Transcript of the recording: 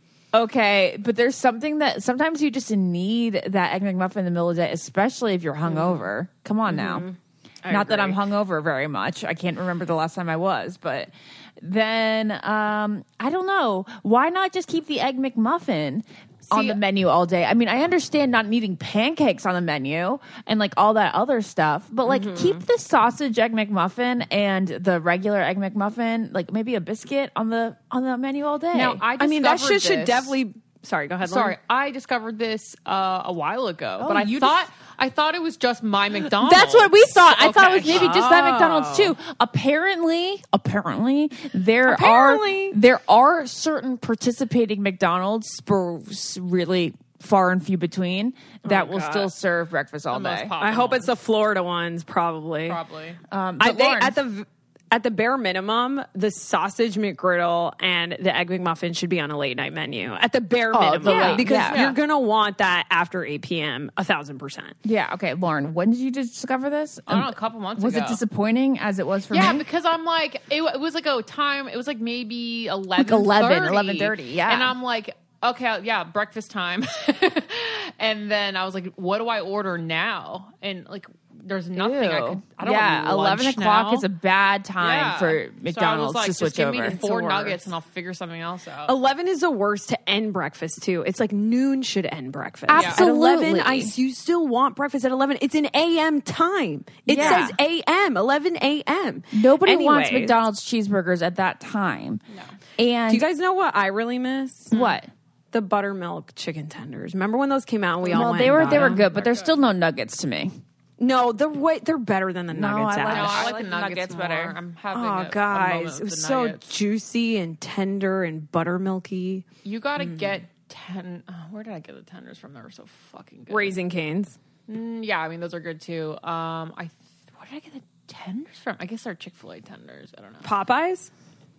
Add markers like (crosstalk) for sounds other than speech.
okay, but there's something that sometimes you just need that egg McMuffin in the middle of the day, especially if you're hungover. Come on now. Not that I'm hungover very much. I can't remember the last time I was, but then um, I don't know. Why not just keep the egg McMuffin? on the menu all day. I mean, I understand not needing pancakes on the menu and like all that other stuff, but like keep the sausage egg McMuffin and the regular egg McMuffin, like maybe a biscuit on the on the menu all day. now I, I mean, that discovered shit should this- definitely. Sorry, go ahead. Sorry, Lauren. I discovered this uh, a while ago, but I you thought I thought it was just my McDonald's. That's what we thought. I thought it was Okay. Oh. maybe just that McDonald's too. Apparently, apparently there Apparently. are there are certain participating McDonald's, for s- really far and few between, Oh that will still serve breakfast all most day. popular. I hope it's the Florida ones, probably. probably. Um, I, they, Lauren- at the v- at the bare minimum, the sausage McGriddle and the egg McMuffin should be on a late night menu. At the bare minimum, Oh, the late- because yeah. you're gonna want that after eight p.m. a thousand percent. Yeah. Okay, Lauren, when did you discover this? I don't know, a couple months was ago. it disappointing as it was for yeah, me? because I'm like, it, wa- it was like a time. It was like maybe 11, 11, 11:30, yeah. And I'm like, okay, uh, yeah, (laughs) breakfast time. and then I was like, what do I order now? And like, there's nothing I could. I don't yeah, want lunch eleven o'clock now. is a bad time Yeah. So I for was McDonald's like, to just switch give over. Me four nuggets and I'll figure something else out. 11 is the worst to end breakfast too. It's like noon should end breakfast. At 11, I, Absolutely. you still want breakfast at 11. It's an AM time. It Yeah. says AM, 11 AM. Nobody wants Anyways, McDonald's cheeseburgers at that time. No. And Do you guys know what I really miss? what? The buttermilk chicken tenders. Remember when those came out and we all Well, went they and were got they were them? good, but there's still no nuggets to me. No, they're way, they're better than the nuggets. I like- no, Alex. I, I like, like the nuggets, nuggets better. more. I'm having a- a Oh, moment guys, with it was the so nuggets. juicy and tender and buttermilky. You gotta get ten. oh, where did I get the tenders from? They were so fucking good. Raising canes. Mm, yeah, I mean those are good too. Um, I th- where did I get the tenders from? I guess they're Chick Fil A tenders. I don't know. Popeyes?